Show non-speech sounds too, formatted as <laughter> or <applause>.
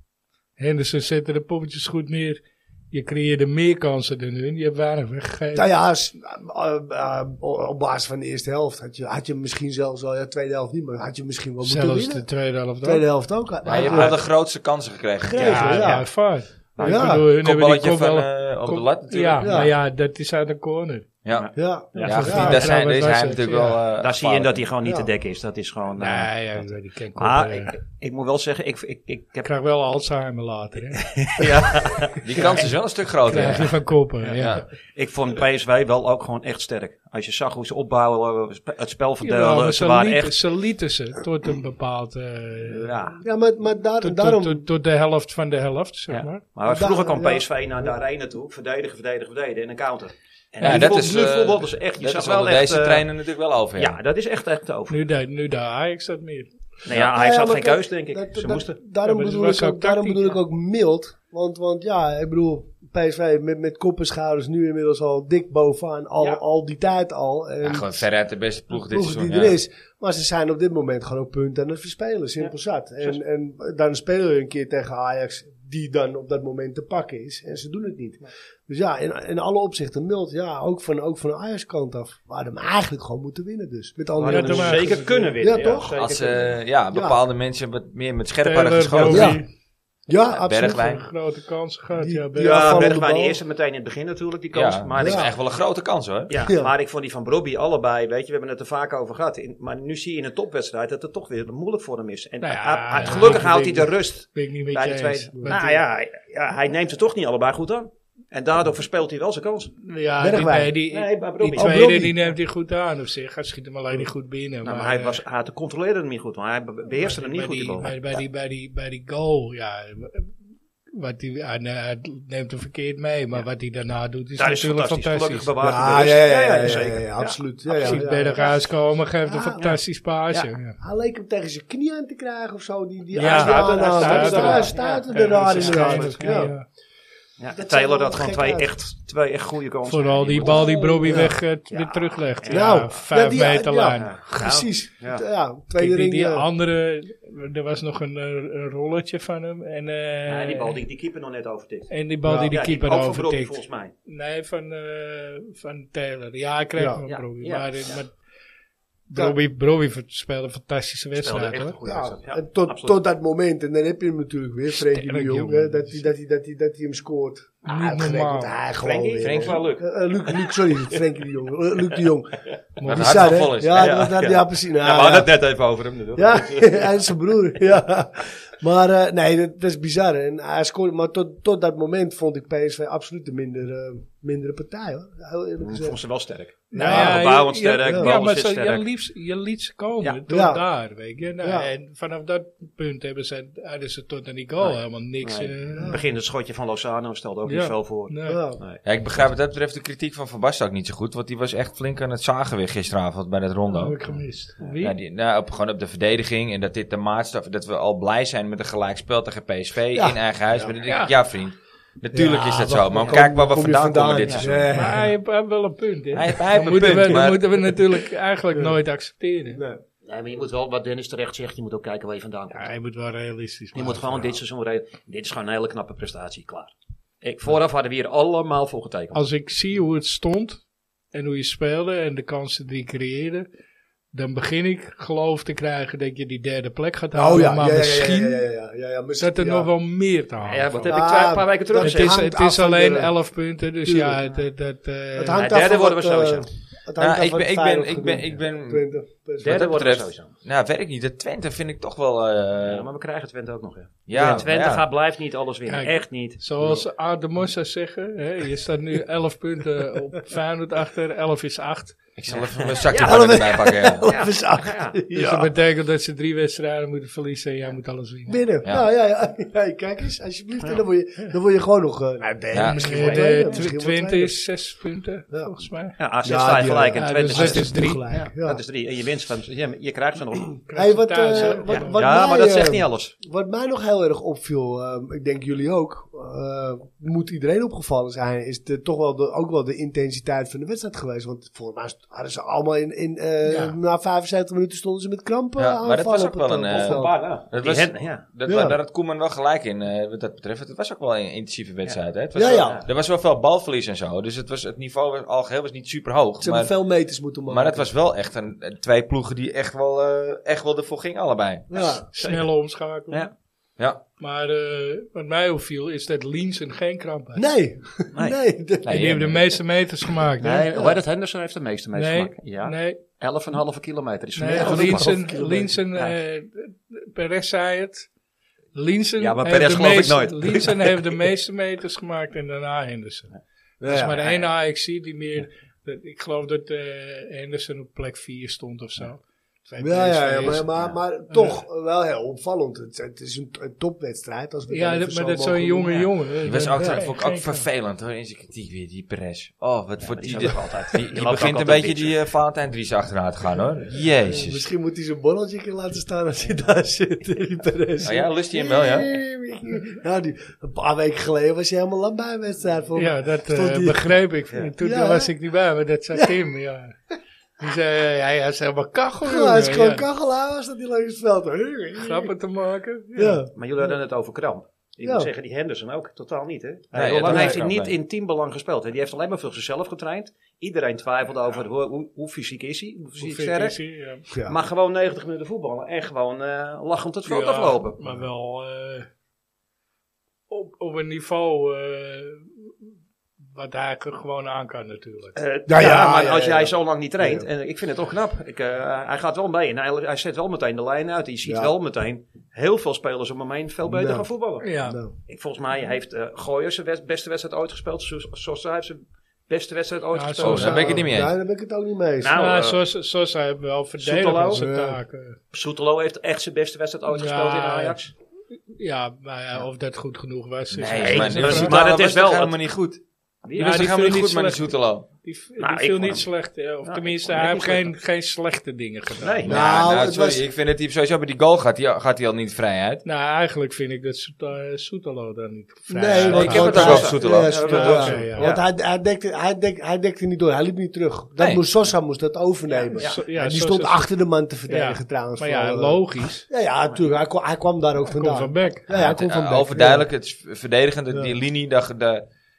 Henderson zette de poppetjes goed neer. Je creëerde meer kansen dan hun. Je hebt weinig weggegeven. Nou ja, s- eh, eh, op basis van de eerste helft had je, had je misschien zelfs al, ja, tweede helft niet, maar had je misschien wel moeten Zelfs de winnen. tweede helft Tweede ook. helft ook. had- Ja, je hebt had- wel de grootste kansen gekregen. Gekregen. helft, Ja, ja. ja, vaart. Nou, Ja. Ik bedoel, hun hebben die Kopballetje kop van, wel- eh, op de kop- lat natuurlijk. Ja, Ja. maar ja, dat is uit de corner. Ja, Ja, ja, Ja, goed, ja, daar zijn, daar is trouwens, hij dat is- natuurlijk ja. wel... eh, Daar zie je in dat gevaarlijk. hij gewoon niet Ja. te dekken is. Dat is gewoon... eh, Nee, ja, die kan maar koppen, eh. ik, ik moet wel zeggen, ik, ik, ik Ik heb... krijg wel Alzheimer later. Hè. Die kans is wel een stuk groter. Krijg je ja. van koppen. Ja. Ja. Ik vond PSW wel ook gewoon echt sterk. Als je zag hoe ze opbouwen, eh, spe- het Jawel, spel verdeelden. maar ze ze, waren lieten, echt... ze lieten ze tot een bepaald... eh, Ja. ja maar, maar daar- tot, daarom... tot, tot, tot de helft van de helft, zeg Ja. maar. Maar vroeger Daar- kwam ja. PSV naar de arena toe. Verdedigen, verdedigen, verdedigen. En een counter. En Ja, nu dat vo- is, nu eh, voetbalden ze echt. Je Dat zag is wel wel echt... deze eh, trainer natuurlijk wel over. Ja, eh, dat is echt echt over. Nu deed nu de Ajax dat meer. Nou ja, hij Ja, had maar geen dat- keus, denk ik. dat- ze dat- moesten. Daarom, Ja, maar het bedoel, ik was ook ook, daarom tactiek, bedoel ik ja. ook mild. Want, want ja, ik bedoel, PSV met, met kop en schouders nu inmiddels al dik bovenaan. Al, Ja. al die tijd al. En Ja, gewoon veruit de beste ploeg dit ploegen seizoen. die er ja. is. Maar ze zijn op dit moment gewoon ook punten aan het verspelen. Simpel zat. En, en dan spelen we een keer tegen Ajax. Die dan op dat moment te pakken is. En ze doen het niet. Dus ja, in, in alle opzichten mild. Ja, ook van, ook van de Ajax kant af. We hadden hem eigenlijk gewoon moeten winnen dus. Met andere Maar Ja, dat toen ze waren zeker ze- kunnen winnen. Ja, toch? zeker Als kunnen winnen. eh, ja, bepaalde mensen wat meer met scherp hadden Taylor, geschoten. Bobby, Ja. Ja, absoluut. eh, Bergwijn. een grote kans gehad. Die- ja, die bij- Ja, Ja, afvallende Bergwijn die bal. eerste meteen in het begin natuurlijk, die kans. Ja, maar, dat is Ja. echt wel een grote kans hoor. ja, Ja. maar ik vond die van Brobbey allebei, weet je, we hebben het er vaak over gehad. In- maar nu zie je in een topwedstrijd dat het toch weer moeilijk voor hem is. En Nou ja, hij- hij- ja, gelukkig ja, houdt hij ik denk- de rust ben ik niet met bij je de eens. tweede. Maar Nou toen- ja, hij- ja, hij neemt ze toch niet allebei goed aan. En daardoor verspeelt hij wel zijn kans. ja, die, Bergwijn. bij- die, Nee, maar die Brobbey. Oh, tweede Brobbey. die neemt hij goed aan op zich. Hij schiet hem alleen niet goed binnen. Nou, maar maar eh, hij, was, hij controleerde hem niet goed, maar hij be- beheerste hem niet bij goed, die die, bal. bij, bij die, bij, die, bij die goal, ja. Wat hij, hij ne- hij neemt hem verkeerd mee, maar wat hij daarna doet is Dat Nou, is natuurlijk fantastisch. Gelukkig fantastisch. Als bewaart hij Ja, de ja, rust. ja, ja, ja, zeker. ja, absoluut. Ja, hij ja, ziet ja. bij de gaas komen, geeft een Ja, ja. fantastisch paasje. Ja. ja. Hij leek hem tegen zijn knie aan te krijgen of zo. Die, die Ja, als die stuitte- aanname. hij stuitte Dus eraan. Hij stuitte Ja, er raar Ja, in ze de gaan hand. het, Ja. ja. Ja, Dat zijn Taylor wel had gewoon gek twee uit. echt, twee echt goede kansen. Vooral die bal die Brobby Ja. weg eh, weer teruglegt. Ja, Nou, vijf ja, die- meter ja. lijn. Ja. Precies. Ja. Ja, tweede Kijk, die, ring. die ja. andere, er was nog een, eh, een rolletje van hem. En, eh, Ja, die bal die die keeper nog net overtikt. en die bal Ja. die de Ja, keeper ook van Brobby, overtikt. volgens mij. Nee, van, eh, van Taylor. Ja, ik kreeg Ja. hem Ja. Brobby. Ja. Maar, Ja. maar Broby, Broby speelde een fantastische wedstrijd. echt een hoor. goede wedstrijd. Ja, en tot, absoluut. tot dat moment, en dan heb je hem natuurlijk weer, Frenkie de Sterk, Jong, jongen. hè, dat hij dat hij- dat hij- dat hij hem scoort. Niet Ah, gek, normaal. want hij gewoon Frenkie? weer. Frenkie van Luc. Eh, eh, Luc, Luc, <laughs> sorry, Frenkie de Jong. Eh, Luc de Jong. Wat een Bizar, hè? hartaanval is. Ja, Ja, dat- dat- ja. ja, precies. Nou, Ja, we hadden het net even over hem natuurlijk. Ja, <laughs> hij is zijn broer. <laughs> Ja. Maar eh, nee, dat, dat is bizar. En hij scoorde, maar tot, tot dat moment vond ik PSV absoluut de minder, eh, mindere partij. Hoor. Heel eerlijk Ik vond gezegd. ze wel sterk. Nou Ja, opbouwend sterk, ja, bal maar zit zo- sterk. Je, liefst, je liet ze komen Ja. tot Ja. daar, weet je. Nou, Ja. En vanaf dat punt hebben ze, hadden ze tot aan die goal Nee. helemaal niks. Nee. eh, nou, In het begin het schotje van Lozano stelde ook niet Ja. veel voor. nee. Ja. Nee. Ja, ik begrijp wat dat betreft de kritiek van Van Basten ook niet zo goed. Want die was echt flink aan het zagen weer gisteravond bij dat Dat rondo. heb Oh, ik gemist. Wie? Ja, die, nou, op, gewoon op de verdediging. En dat dit de maatstaf... Dat we al blij zijn met een gelijkspel tegen PSV Ja. in eigen huis. Maar dan denk Ja. ik, ja vriend. Natuurlijk Ja, is dat waar- zo. Maar waar kijk kom- waar we kom je vandaan, komen vandaan? dit Ja. seizoen. Nee. Maar hij heeft hij heeft wel een punt, hè. Hij, heeft- hij heeft Dat een moeten, punt, we, dat maar... moeten we natuurlijk eigenlijk nooit accepteren. Nee. Nee, maar je moet wel, wat Dennis terecht zegt, je moet ook kijken waar je vandaan komt. Ja, hij moet wel realistisch je blijven. moet gewoon dit seizoen reden. Dit is gewoon een hele knappe prestatie, klaar. Ik, vooraf hadden we hier allemaal voor getekend. Als ik zie hoe het stond en hoe je speelde en de kansen die je creëerde, dan begin ik geloof te krijgen dat je die derde plek gaat halen. Oh ja, maar ja, ja, misschien ja, ja, ja, ja, ja, ja, misschien, zat er ja. nog wel meer te halen. Ja, wat heb Ja, ik twee, een paar weken terug dat Het gezegd? is, hangt het af is van alleen de- 11 punten, dus Tuurlijk. ja, dat... dat eh, Het hangt Nee, af van derde worden we wat, eh, sowieso. het hangt Nou, af ik van ben- wat ik ben- Feyenoord ik gaat ben- doen. ik ben- Twente, PSV. Wat Derde dat worden we betreft- sowieso. Nou, weet ik niet. De Twente vind ik toch wel... eh, Ja, maar we krijgen Twente ook nog. Hè. ja, En Twente ja. gaat, blijft niet alles winnen. Kijk. Echt niet. Zoals Aard de Mos zou zeggen, hè, je staat nu 11 punten <laughs> op Feyenoord achter, 11 is 8. Ik zal even mijn zakje ja, erbij pakken. ja. <laughs> <laughs> Ja. Even zacht. Ja. Dus dat betekent dat ze drie wedstrijden moeten verliezen en jij moet alles winnen. Binnen. Ja. Nou ja, ja, ja, kijk eens, alsjeblieft. En dan word je, dan word je gewoon nog. eh, nou, ben je Ja. misschien Eh, wel de tweede, tw- misschien wel Twente tweede. is 6 punten, Ja. volgens mij. Ja, AZ Ja, staat die- gelijk en ja, Twente dus staat het is drie. Gelijk, Ja. ja. Dat is drie. En je winst van... Je, je krijgt ze nog. Hey, wat, thuis, eh, hè? wat, Ja. wat Ja, mij, maar dat eh, zegt niet alles. Wat mij nog heel erg opviel, ehm, ik denk jullie ook, eh, moet iedereen opgevallen zijn, is de, toch wel de, ook wel de intensiteit van de wedstrijd geweest. Want volgens mij hadden ze allemaal in, in eh, Ja. na 75 minuten stonden ze met krampen Ja, aan maar dat was vallen ook op het, wel een, eh, eh, veld. Dat Die was- hen- ja. Dat, Ja. wa- Daar had Koeman wel gelijk in, eh, wat dat betreft. Het was ook wel een intensieve wedstrijd. Hè? Het was Ja, wel- ja. Er was wel veel balverlies en zo. Dus het, was, het niveau was, al geheel was niet super hoog. Ze Maar, hebben veel meters moeten maken. maar het was wel echt een, eh, twee ploegen die echt wel, eh, echt wel ervoor gingen, allebei. Ja, Snelle omschakeling. Ja. Ja. Maar eh, wat mij opviel is dat Liensen geen kramp had. nee. Nee. Nee. dat- En die hebben de meeste meters gemaakt. hè? Nee, Robert Henderson heeft de meeste mee Nee, gemaakt. Ja. nee, 11,5 kilometer is nee. meer dan Linsen- een Linsen, kilometer. Linsen Ja. eh, Perez zei het. Linsen, Ja, maar heeft Perez de geloof ik meeste- nooit. <laughs> Linsen heeft de meeste meters gemaakt en daarna Henderson. Er is maar de ene AXC die meer... dat- Ik geloof dat eh, Henderson op plek 4 stond of zo. Twee Ja, ja, ja, PSV's. maar, maar, maar toch wel heel opvallend. Het, het is een, een topwedstrijd. Als we Ja, dan dat- even maar zo dat is zo'n mogen jonge noemen. jongen. Die hè. was Dat- ook, ja, vond ik geen ook kramp. vervelend hoor, in zijn kritiek weer, die Perez. Oh, wat voor Die die, is die, ook altijd. <laughs> Die die loopt ook begint een altijd beetje beetje. die eh, Valentijn Dries achterna te gaan hoor. Ja, Jezus. Misschien moet hij zijn borreltje een keer laten staan als hij daar zit. die Perez. Oh ja, lust hij hem wel, ja? Nou, die, een paar weken geleden was hij helemaal lang bij een wedstrijd. Voor Ja, dat eh, Stond die- begreep ik. Toen Ja, hè? was ik niet bij, maar dat zei Tim. Ja. Die zei, ja, hij is helemaal kachel. Ja, hij is jongen, gewoon ja. kachelaar als dat hij langs het veld. Grappen te maken. Ja. Ja. Maar jullie hadden het over kramp. Ik Ja. moet zeggen, die Henderson ook totaal niet. Hè? het Hij hoe lang was heeft geen hij kramp, niet nee. in teambelang gespeeld. Hè? Die heeft alleen maar voor zichzelf getraind. Iedereen twijfelde over hoe, hoe, hoe fysiek is hij, hoe Hoe fysiek fit sterk. is hij, ja. Ja. Maar gewoon 90 minuten voetballen en gewoon eh, lachend het veld Ja, aflopen. Maar wel eh, op, op een niveau eh, wat hij gewoon aan kan natuurlijk. Eh, Ja, ja, ja, maar ja, als ja, jij ja. zo lang niet traint, Ja. en ik vind het toch knap. Ik, eh, hij gaat wel mee en hij, hij zet wel meteen de lijn uit. Je ziet Ja. wel meteen heel veel spelers om hem heen veel beter Nou. gaan voetballen. Ja, Nou, Ik, volgens mij heeft eh Gooyer zijn wes- beste wedstrijd ooit gespeeld. Sosa Sosa heeft zijn beste wedstrijd ooit Ja, gespeeld. Sosa. Daar ben ik het niet mee eens. Ja, daar ben ik het ook niet mee eens. Nou, ja eh, zoals, zoals hij wel verdedigd Soetelo? onze Ja. taken. Soetelo heeft echt zijn beste wedstrijd ooit Ja. gespeeld in Ajax. Ja, maar ja, of dat goed genoeg was. is Nee, een maar, andere maar- vraag. maar, maar het is was wel- toch helemaal niet goed. Die Die Ja, was is- toch die helemaal viel niet goed, maar die niet slecht. Soetelo. Die, v- Nou, die ik viel vond niet hem- slecht. eh, Of Nou, ik tenminste, vond hem hij niet heeft slecht. geen, geen slechte dingen gedaan. Nee. Nou, Ja, nou, het sorry, was- ik vind dat hij sowieso bij die goal gaat. Die gaat hij al niet vrij uit. Nou, eigenlijk vind ik dat Soet- eh, Soetelo daar niet vrij Nee, uit want- ik heb het want ook hij- over Soetelo. Ja, Soetelo, Ja, ja. oké, ja. Want hij, hij, dekte, hij, dek, hij dekte niet door, hij liep niet terug. Dat Nee. moest, Sosa moest dat overnemen. Ja, Zo- ja, en die zo- stond zo- achter de man te verdedigen Ja. trouwens. Maar ja, vooral, eh. logisch. Ja, ja, natuurlijk. Hij, kwam- hij kwam daar ook Kom vandaan. van Beck. Ja, ja, hij komt van Eh, Beek. Overduidelijk, het is verdedigend. Ja. Die linie, dat, de,